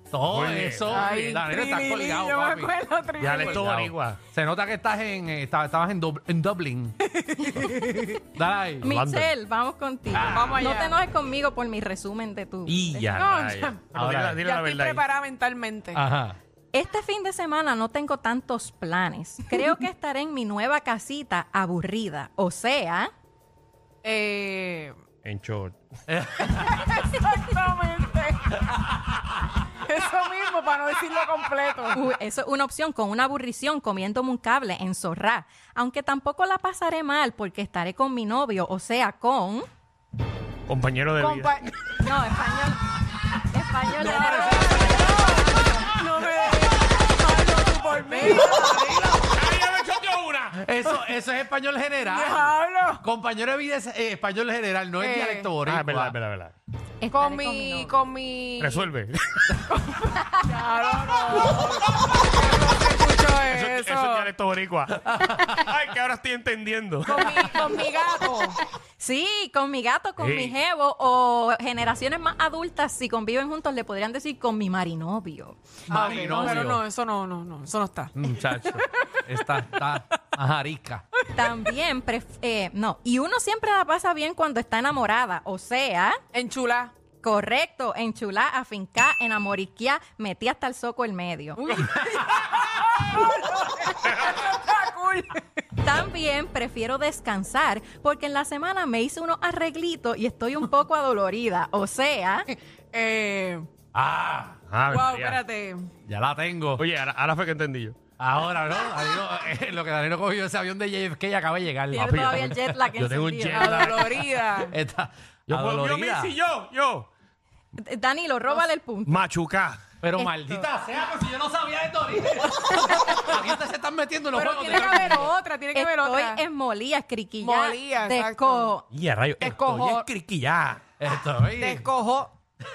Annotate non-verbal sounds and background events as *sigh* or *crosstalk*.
Todo Oye. eso. Ay, Dani, estás Trilili, colgado, yo papi. me acuerdo, Trilili. Dialecto Colgado. boricua. Pues, Se nota que estás en, eh, esta- estabas en, Dub- en Dublín. Dale ahí. Orlando. Michelle, vamos contigo. Ah. Vamos no allá. te enojes conmigo por mi resumen de tu... Y ya. No, rayos. ya. Pero Ahora, dile la- dile ya estoy la verdad ahí. Ah. preparada mentalmente. Ajá. Este fin de semana no tengo tantos planes. Creo que estaré en mi nueva casita aburrida, o sea... Eh, En short. exactamente. Eso mismo, para no decirlo completo. U- Eso es una opción con una aburrición comiéndome un cable en Zorra. Aunque tampoco la pasaré mal porque estaré con mi novio, o sea, con. Compañero de vida. Compa- No, español. Español. era- no me dejes tú por mí. Danilo. ¡Ay, ya me choteó una! Eso, eso es español general. Hablo. Compañero de vida es eh, español general, no es Eh. dialecto Ah, boricua. es verdad, es verdad, es verdad. estaré Con novio. mi, con mi. Resuelve. Claro, no. No se escuchó *laughs* Eso, es- eso. eso es *laughs* dialecto boricua. Ay, que ahora estoy entendiendo. Con mi, con *laughs* mi gato. Sí, con mi gato, con Sí. mi jevo o generaciones más adultas, si conviven juntos, le podrían decir con mi *laughs* marinovio. Ah, ok, no, Marinovio. pero no, eso no, no, no, eso no está. Muchacho, está, está ajarica. También, pref- eh, no, y uno siempre la pasa bien cuando está enamorada, o sea, *laughs* Enchula. correcto, enchulá, afincar, enamoriquear, metí hasta el soco el medio. Está cool. También prefiero descansar porque en la semana me hice unos arreglitos y estoy un poco adolorida, o *laughs* sea, Eh, Ah, Ah, wow, María. espérate. ya la tengo. Oye, ahora, ahora fue que entendí yo. Ahora, ¿no? Danilo, eh, lo que Danilo cogió ese avión de JFK y acaba de llegar. Ah, pues, Papi, tiene todavía el jet *laughs* lag yo tengo un encendido. jet Adolorida. Está Yo, puedo- yo, adolorida. Missy, yo, yo. D- Danilo, róbale el punto. Machuca. Pero Esto. maldita sea, pues si yo no sabía esto. *laughs* ni- Aquí ustedes se están metiendo en los Pero juegos tiene de que todo el haber mundo. otra, tiene que haber otra. Estoy en molía, escriquillá, Molía, desco- exacto. Y a rayo. Esto Escojo- es criquillá. Estoy- Descojo.